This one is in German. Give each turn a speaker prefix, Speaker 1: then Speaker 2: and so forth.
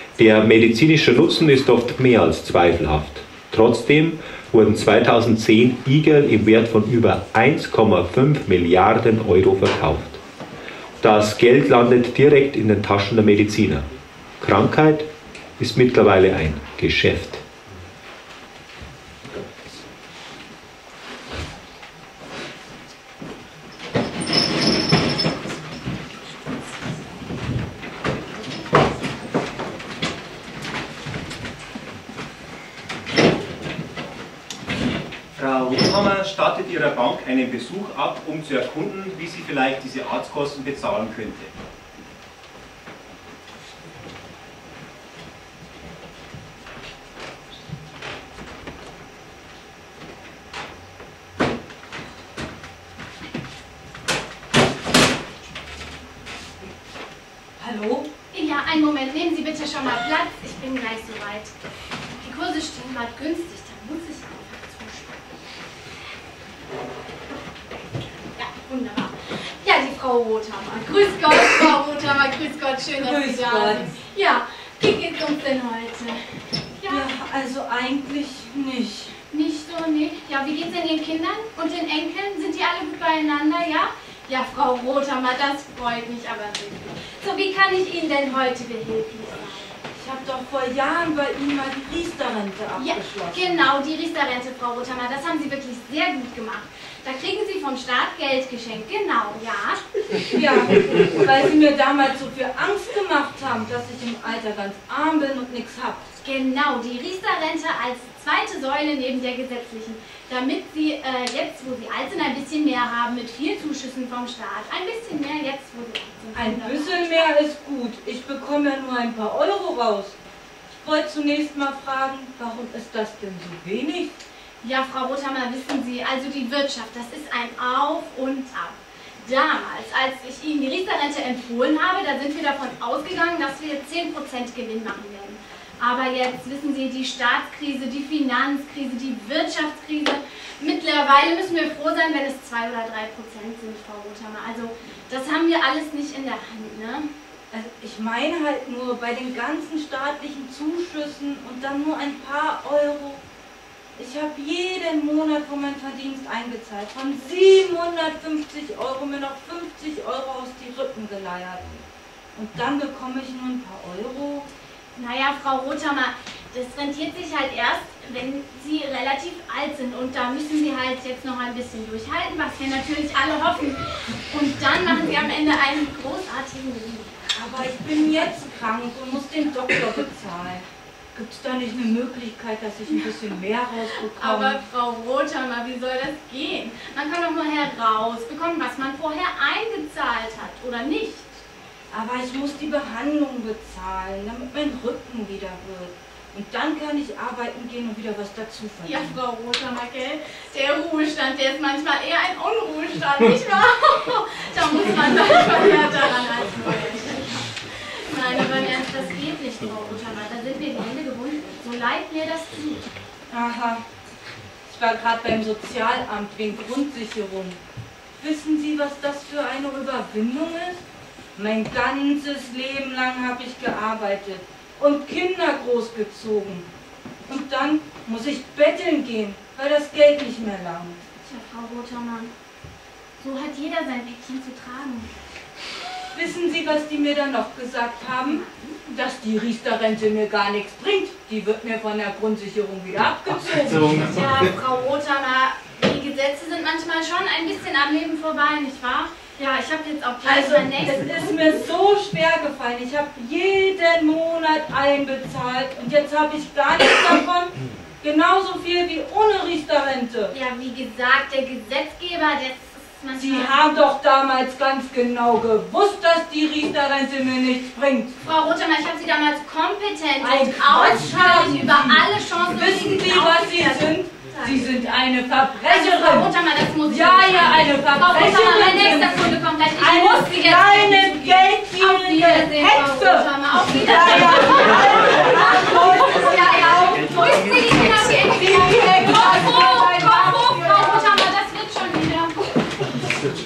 Speaker 1: Der medizinische Nutzen ist oft mehr als zweifelhaft. Trotzdem wurden 2010 IGEL im Wert von über 1,5 Milliarden Euro verkauft. Das Geld landet direkt in den Taschen der Mediziner. Krankheit ist mittlerweile ein Geschäft.
Speaker 2: Frau Rothammer stattet Ihrer Bank einen Besuch ab, um zu erkunden, wie sie vielleicht diese Arztkosten bezahlen könnte.
Speaker 3: Hallo? Ja, einen Moment, nehmen Sie bitte schon mal Platz. Ich bin gleich soweit. Die Kurse stehen gerade günstig, da muss ich einfach zustimmen. Ja, wunderbar. Ja, die Frau Rothammer. Grüß Gott, Frau Rothammer, grüß Gott, schön, dass
Speaker 4: Grüß
Speaker 3: Sie da
Speaker 4: Gott.
Speaker 3: sind. Ja, wie geht's uns denn heute? Ja,
Speaker 4: also eigentlich nicht.
Speaker 3: Nicht so, nee. Ja, wie geht's denn Ihren Kindern und den Enkeln? Sind die alle gut beieinander, ja? Ja, Frau Rothammer, das freut mich aber wirklich. So, wie kann ich Ihnen denn heute behilflich sein?
Speaker 4: Ich habe doch vor Jahren bei Ihnen mal die Riester-Rente
Speaker 3: Ja,
Speaker 4: abgeschlossen.
Speaker 3: genau, die Riester-Rente, Frau Rothammer, das haben Sie wirklich sehr gut gemacht. Da kriegen Sie vom Staat Geld geschenkt, genau, ja.
Speaker 4: Ja, weil Sie mir damals so viel Angst gemacht haben, dass ich im Alter ganz arm bin und nichts hab.
Speaker 3: Genau, die Riester-Rente als zweite Säule neben der gesetzlichen, damit Sie äh, jetzt, wo Sie alt sind, ein bisschen mehr haben mit viel Zuschüssen vom Staat. Ein bisschen mehr jetzt, wo Sie alt sind.
Speaker 4: Ein bisschen mehr ist gut. Ich bekomme ja nur ein paar Euro raus. Ich wollte zunächst mal fragen, warum ist das denn so wenig?
Speaker 3: Ja, Frau Rothammer, wissen Sie, also die Wirtschaft, das ist ein Auf und Ab. Damals, als ich Ihnen die Riester-Rente empfohlen habe, da sind wir davon ausgegangen, dass wir 10% Gewinn machen werden. Aber jetzt wissen Sie, die Staatskrise, die Finanzkrise, die Wirtschaftskrise, mittlerweile müssen wir froh sein, wenn es 2 oder 3% sind, Frau Rothammer. Also das haben wir alles nicht in der Hand, ne?
Speaker 4: Also ich meine halt nur bei den ganzen staatlichen Zuschüssen und dann nur ein paar Euro. Ich habe jeden Monat von meinem Verdienst eingezahlt. Von 750 Euro mir noch 50 Euro aus die Rippen geleiert. Und dann bekomme ich nur ein paar Euro.
Speaker 3: Naja, Frau Rothammer, das rentiert sich halt erst, wenn Sie relativ alt sind. Und da müssen Sie halt jetzt noch ein bisschen durchhalten, was wir natürlich alle hoffen. Und dann machen Sie am Ende einen großartigen Gewinn.
Speaker 4: Aber ich bin jetzt krank und muss den Doktor bezahlen. Gibt es da nicht eine Möglichkeit, dass ich ein bisschen mehr rausbekomme?
Speaker 3: Aber Frau Rothammer, wie soll das gehen? Man kann doch nur herausbekommen, was man vorher eingezahlt hat, oder nicht?
Speaker 4: Aber ich muss die Behandlung bezahlen, damit mein Rücken wieder wird. Und dann kann ich arbeiten gehen und wieder was dazu
Speaker 3: Ja,
Speaker 4: verdienen.
Speaker 3: Frau Rothammer, gell? Der Ruhestand, der ist manchmal eher ein Unruhestand, nicht wahr? da muss man manchmal härter ran als vorher. Nein, aber im Ernst, das geht nicht, Frau Rothammer. Da sind mir die Hände gebunden. So leid mir das tut.
Speaker 4: Aha. Ich war gerade beim Sozialamt wegen Grundsicherung. Wissen Sie, was das für eine Überwindung ist? Mein ganzes Leben lang habe ich gearbeitet und Kinder großgezogen. Und dann muss ich betteln gehen, weil das Geld nicht mehr langt.
Speaker 3: Tja, Frau Rothammer, so hat jeder sein Päckchen zu tragen.
Speaker 4: Wissen Sie, was die mir dann noch gesagt haben? Dass die Riester-Rente mir gar nichts bringt. Die wird mir von der Grundsicherung wieder abgezogen.
Speaker 3: Tja, Frau Rothammer, die Gesetze sind manchmal schon ein bisschen am Leben vorbei, nicht wahr? Ja, ich habe jetzt auch
Speaker 4: Also, es ist mir so schwer gefallen. Ich habe jeden Monat einbezahlt und jetzt habe ich gar nichts davon. Genauso viel wie ohne Riester-Rente.
Speaker 3: Ja, wie gesagt, der Gesetzgeber, das ist manchmal...
Speaker 4: Sie haben doch damals ganz genau gewusst, dass die Riester-Rente mir nichts bringt.
Speaker 3: Frau Rothammer, ich habe Sie damals kompetent
Speaker 4: Ein
Speaker 3: und ausführlich über alle Chancen
Speaker 4: Wissen Sie, was Sie sind? Sie sind eine
Speaker 3: Also, Frau
Speaker 4: Verbrecherin.
Speaker 3: Rothammer, das muss ich
Speaker 4: Ja, ja, eine
Speaker 3: Frau Rothammer, mein
Speaker 4: Verbrecherin.
Speaker 3: nächster Kunde kommt gleich. Ich
Speaker 4: Eine
Speaker 3: muss Sie jetzt
Speaker 4: kleine,
Speaker 3: Auf
Speaker 4: geldgierige
Speaker 3: Wiedersehen, Frau
Speaker 4: Hexe.
Speaker 3: Rothammer. Auf
Speaker 4: Ja,
Speaker 3: Wiedersehen.
Speaker 4: ja.
Speaker 3: Ja, ja. Grüßen Sie die Kinder auf die Ecke. Kopf hoch, Kopf hoch, Frau Rothammer, das wird schon wieder.